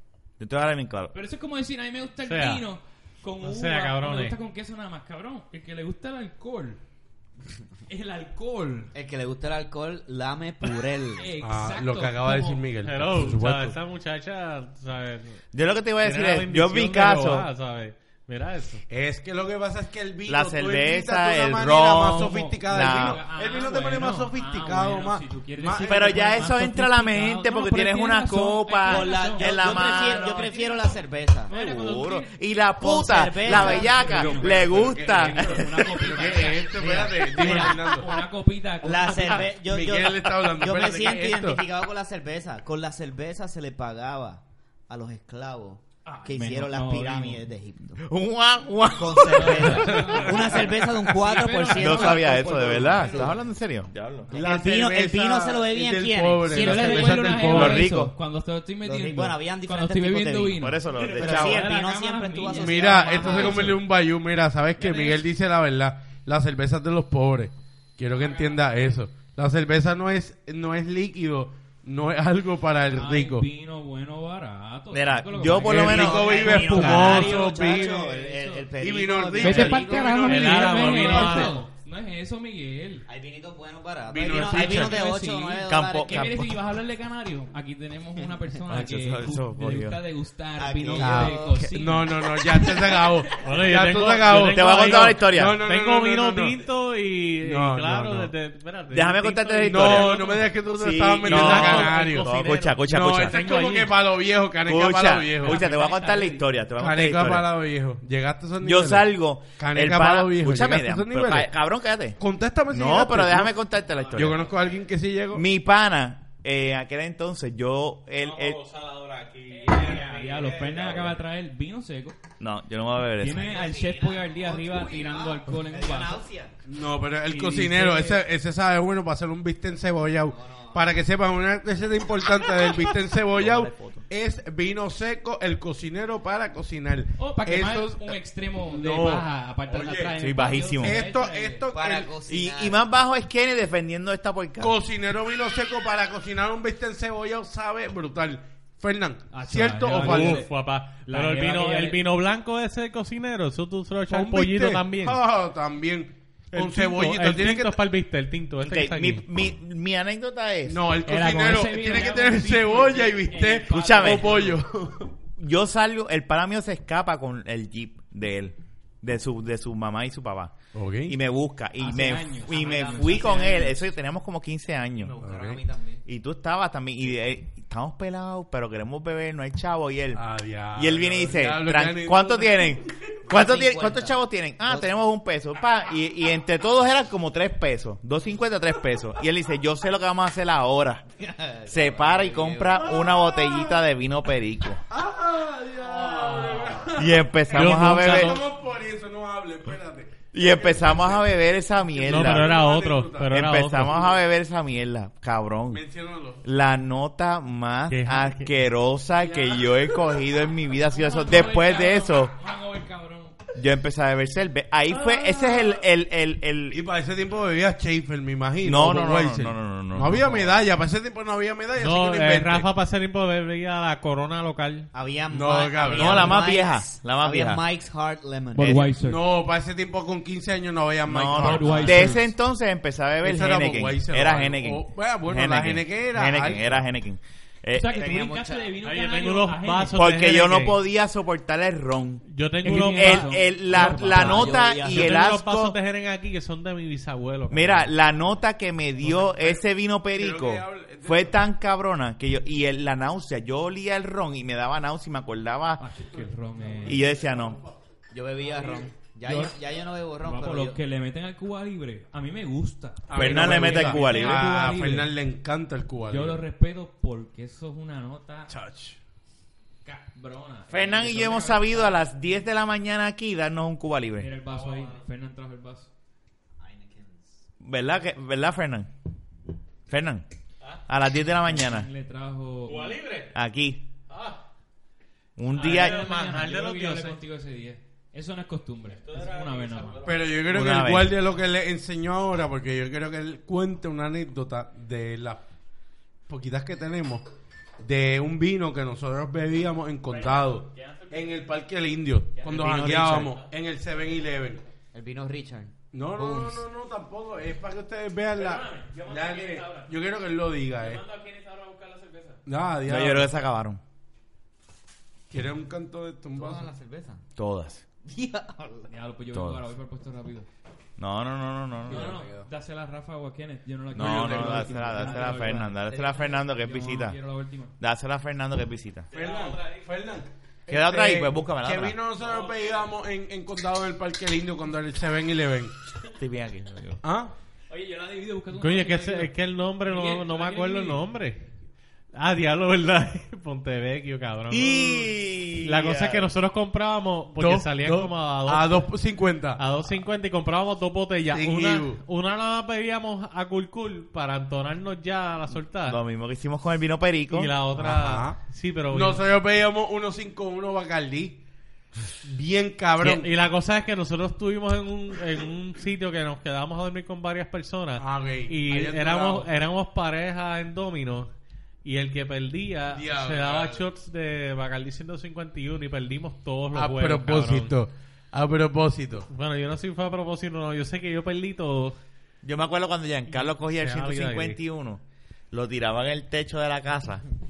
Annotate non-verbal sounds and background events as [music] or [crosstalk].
Yo te voy a hablar bien claro. Pero eso es como decir, a mí me gusta el O sea, vino con o uva, sea, no me cabrones. gusta con queso nada más, cabrón. El que le gusta el alcohol, El alcohol. El que le gusta el alcohol, lame [laughs] purel. Exacto. Ah, lo que acaba de decir como- Miguel. Hello, por supuesto. ¿sabes? Esa muchacha, ¿sabes? Yo lo que te voy a decir Tiene la es, yo vi bendición de caso, Jehová, ¿sabes? Mira eso. Es que lo que pasa es que el vino. La tú cerveza, invitas de el una manera ron, más sofisticada. nah. El vino, el vino te pone más Ah, bueno. sofisticado, Ah, bueno, más. si tú quieres más- decir- pero ya Más eso entra a la sofisticado. mente No, porque pero tienes tienes una razón. Ah, copa Con la- yo, en la yo prefiero, mano. yo prefiero la cerveza. Mira, cuando tú Seguro. quieres- Y la Con puta, cerveza. la bellaca, Pero, pero, le pero, gusta. ¿qué es [laughs] esto? Una copita. ¿Pero qué es esto? Espérate, dime, Mira, Fernando. Una copita. con La una copa. cerveza. Yo, yo- Ah, pues, Miguel está hablando, yo me espérate, ¿qué siento es esto? identificado con la cerveza. Con la cerveza se le pagaba a los esclavos Ay, que menos hicieron las todavía. pirámides de Egipto. Guau, guau. Con cerveza. Una cerveza de un 4%. No sabía eso, de verdad. ¿Estás hablando en serio? El vino- el vino se lo bebían del quiénes? Pobre, la Si no le cerveza recuerdo una del jeva Los pobre. eso, ricos. cuando te lo estoy metiendo. ricos. Bueno, habían Cuando diferentes estoy tipos de bebiendo vino. vino. Por eso lo de Pero chavo. sí, el Ahora vino la cámara siempre estuvo mía. asociado Mira, más esto a se eso. convirtió en un bayú. Mira, ¿sabes que Ya te Miguel dije. dice la verdad. La cerveza es de los pobres. Quiero que entienda eso. La cerveza no es, no es líquido, no es algo para el Ay, rico. vino bueno, barato. Mira, Chico, lo que yo pasa por es lo que- el menos- rico vive El vino canario, espumoso, muchacho, vino. el- el- el Y perico, vino el rico. Vete Este el pa'l vino carajo, no Miguel. es árabe, no es vino eso. árabe. No es eso, Miguel. Hay vinitos buenos baratos. Hay Vino vino- hay ficha. vinos de 8, Sí. 9 Campo- ¿Qué Campo- quieres decir? ¿Vas a hablar de canario? Aquí tenemos una persona Ah, que eso- eso, gu- por le Dios. gusta degustar Aquí. vino Ah, de ok. cocina. No, no, no, ya te se acabó. Bueno, yo ya tengo- tú se acabó. yo Te voy a contar la historia. No, no, no, Tengo no, no, vino no, no. tinto y, y No, no, claro, no. desde- espérate. Déjame tinto contarte la y- historia. No, no me digas que tú te Sí, estabas metiendo no, a canario. No, escucha, escucha, no, escucha. este es Tengo como allí. que palo viejo, caneca Escucha, palo viejo. escucha, te voy a contar la historia. Te voy a contar la Caneca historia. palo viejo. Llegaste a esos Yo niveles. salgo. Caneca el pana- palo viejo, Escúchame, llegaste a esos pero niveles. ca- cabrón, cállate. Contéstame si No, llegaste, pero déjame ¿no? contarte la Yo historia. conozco a alguien que sí llegó. Mi pana, eh, en aquel entonces, yo. Él, él- Ya, los Fernández acaba de traer vino seco. no, yo no voy a beber eso. Tiene al chef Boyardee arriba tirando alcohol en un vaso. No, pero el Y cocinero, dice- ese, ese sabe bueno para hacer un bistec encebollado. Para que sepan, una receta importante del [laughs] bistec encebollado es vino seco, el cocinero para cocinar. Oh, O Oh, para quemar Estos- un extremo de No. paja aparte de Oye, atrás. en sí, el bajísimo. patio. esto, esto, Para el Y, cocinar. y más bajo es Kenny defendiendo esta porcada. cocinero vino seco para cocinar un bistec encebollado sabe brutal. Fernán, Ah, ¿cierto chaval, o vale. falso? Uf, papá. La Pero el jeva vino, que ya el le- vino blanco ese del cocinero, eso tú se lo echas al ¿Un pollito bistec? también. Ah, también. El Con tinto- cebollita. El tiene que- tinto es para el bistec, el tinto. Este Ok, que está mi, aquí. mi, mi anécdota es: No, el Era con cocinero ese vino, tiene que era tener con tinto. cebolla y bistec Escúchame. o pollo. yo salgo, el pana mío se escapa con el jeep de él, de su, de su mamá y su papá. Ok. Y me busca. Y Hace me, años, y hace me años, fui hace con él. años. Eso teníamos como 15 años. Me buscaron Ok. a mí también. Y tú estabas también. Y eh, estamos pelados, pero queremos beber, no hay chavo. Y él, Ah, diablo, y él viene y dice: diablo, "Tran- Gianni". ¿Cuánto [laughs] tienen? ¿Cuánto tienen? 2.50. ¿Cuántos chavos tienen? Ah, Dos- tenemos un peso. Pa. Y, y entre todos eran como tres pesos. 2.50, tres pesos. Y él dice, yo sé lo que vamos a hacer ahora. Se para y compra una botellita de vino perico. Y empezamos Dios, a nunca, beber. no. Ah, Vamos por eso, no hable, espérate. Y empezamos a beber esa No, pero mierda. era otro. Pero era Empezamos otro. a beber esa mierda, cabrón. Menciónalo. La nota más Qué- asquerosa que yo he cogido en mi vida ha sido eso. Después de eso, Hangover, cabrón. yo empecé a beber cerveza. Ahí fue, ese es el, el, el, el- Y para ese tiempo bebía Schaefer, me No, imagino. no, o no, Weiser. no, no, no, no, No había medalla, para ese tiempo no había medalla. No, así que eh, no inventé. Rafa para ese tiempo bebía la corona local. Había No, Ma- cabrón. había No, la más Mike's- vieja, la más había vieja. Mike's Hard Lemon. Eh, Budweiser. No, para ese tiempo con 15 años no había Mike No, Hart. no, Budweiser. De ese entonces empecé a beber Esa era Henneken. Budweiser o Era algo. Henneken. O- Oh, bueno, bueno, la Henneken era Henneken, algo. era Henneken. Eh, O sea, que tú tenía brincaste mucha- de vino Ay, yo canario tengo unos a gente. vasos. porque yo no Henneken. podía soportar el ron. Yo tengo Es que unos tiene El- razón. el- la, No, la papá, nota yo- yo y Yo el tengo unos asco. vasos de Jeren aquí que son de mi bisabuelo. cabrón. Mira, la nota que me dio ese vino perico Creo que habla- es de fue eso. tan cabrona que yo. Y el- la náusea. Yo olía el ron y me daba náusea y me acordaba. Ay, qué ron es. Y yo decía, no. Yo bebía ron. Ya Yo- yo, ya yo no bebo ron, Guapo, pero los yo- que le meten al Cuba Libre, a mí me gusta. A Fernan mí no le me mete gusta. el Cuba Libre. Ah, A Cuba Libre. Fernán le encanta el Cuba Yo Libre. lo respeto porque eso es una nota Chach. cabrona. Fernán y yo hemos sabido a las 10 de la mañana aquí darnos un Cuba Mira libre. el vaso ahí. Fernán trajo el vaso. ¿Verdad, que, ¿verdad Fernán? Fernán. A las 10 de la mañana. Le trajo. libre? Aquí. Un Ay, día. Ah, no. Manjar de Yo creo los que yo hablé dioses. contigo ese día. Eso no es costumbre. Eso es una vez nada más. Pero yo creo que Una el vez. guardia lo que le enseñó ahora, porque yo creo que él cuenta una anécdota de las poquitas que tenemos de un vino que nosotros bebíamos en Condado, en el Parque del Indio, cuando Vino jangueábamos, en el 7-Eleven. El vino Richard. No, no, no, Booms. no, no, tampoco. Es para que ustedes vean la. Perdóname, yo mando la aquí que- esta hora. yo quiero que él lo diga, eh. mando a quienes ahora a buscar la cerveza. Nada, No, yo diablo. creo que se acabaron. ¿Quieres un canto de Todas tumbazo? [laughs] las cervezas. Todas. Diablo. Ya, pues yo vengo Todos. ahora, voy para el puesto rápido. No, no, no, no, no. No, no, No, no, dásela a Rafa o a Kenneth. Yo no la quiero. no, no Yo la dásela, última. dásela a Yo no la quiero. Fernando. Dásela a Fernando que es Yo visita. No quiero la última. Dásela a Fernando que es visita. Fernan, Fernan. Queda otra ahí, pues, búscame la Eh, Que otra. vino nosotros pedíamos en, en Condado del Parque Lindo cuando el 7 Eleven. Estoy bien aquí. no, yo. ¿Ah? Oye, yo la divido buscando. Coño, es que, ese- es que el nombre no, Miguel, no me ¿para qué acuerdo el dividir? nombre. Ah, diablo, ¿verdad? [laughs] Pontevecchio, cabrón. Y La cosa es que nosotros comprábamos porque Mm. Dos- salían dos- como a dos A 2.50. A 2.50 y comprábamos dos botellas. Sin Una, Ibu. una la bebíamos a Curcul para entonarnos ya a la soltada. Lo mismo que hicimos con el vino perico. Ah. y la otra. Ajá. Sí, pero. bien. Nosotros pedíamos 1.51 Bacardí. Bien cabrón. y, y la cosa es que nosotros estuvimos en un, en un sitio que nos quedábamos a dormir con varias personas. Ah, ok. Y Allá en éramos, Dorado. éramos pareja en domino. Y el que perdía Diablo, se daba cabrón. shots de Bacardi 151 y perdimos todos los Ah, A juegos, cabrón. propósito. A propósito. Bueno, yo no sé si fue a propósito o no. Yo sé que yo perdí todo. Yo me acuerdo cuando Giancarlo cogía el Se llama Vida 151, lo tiraba en el techo de la casa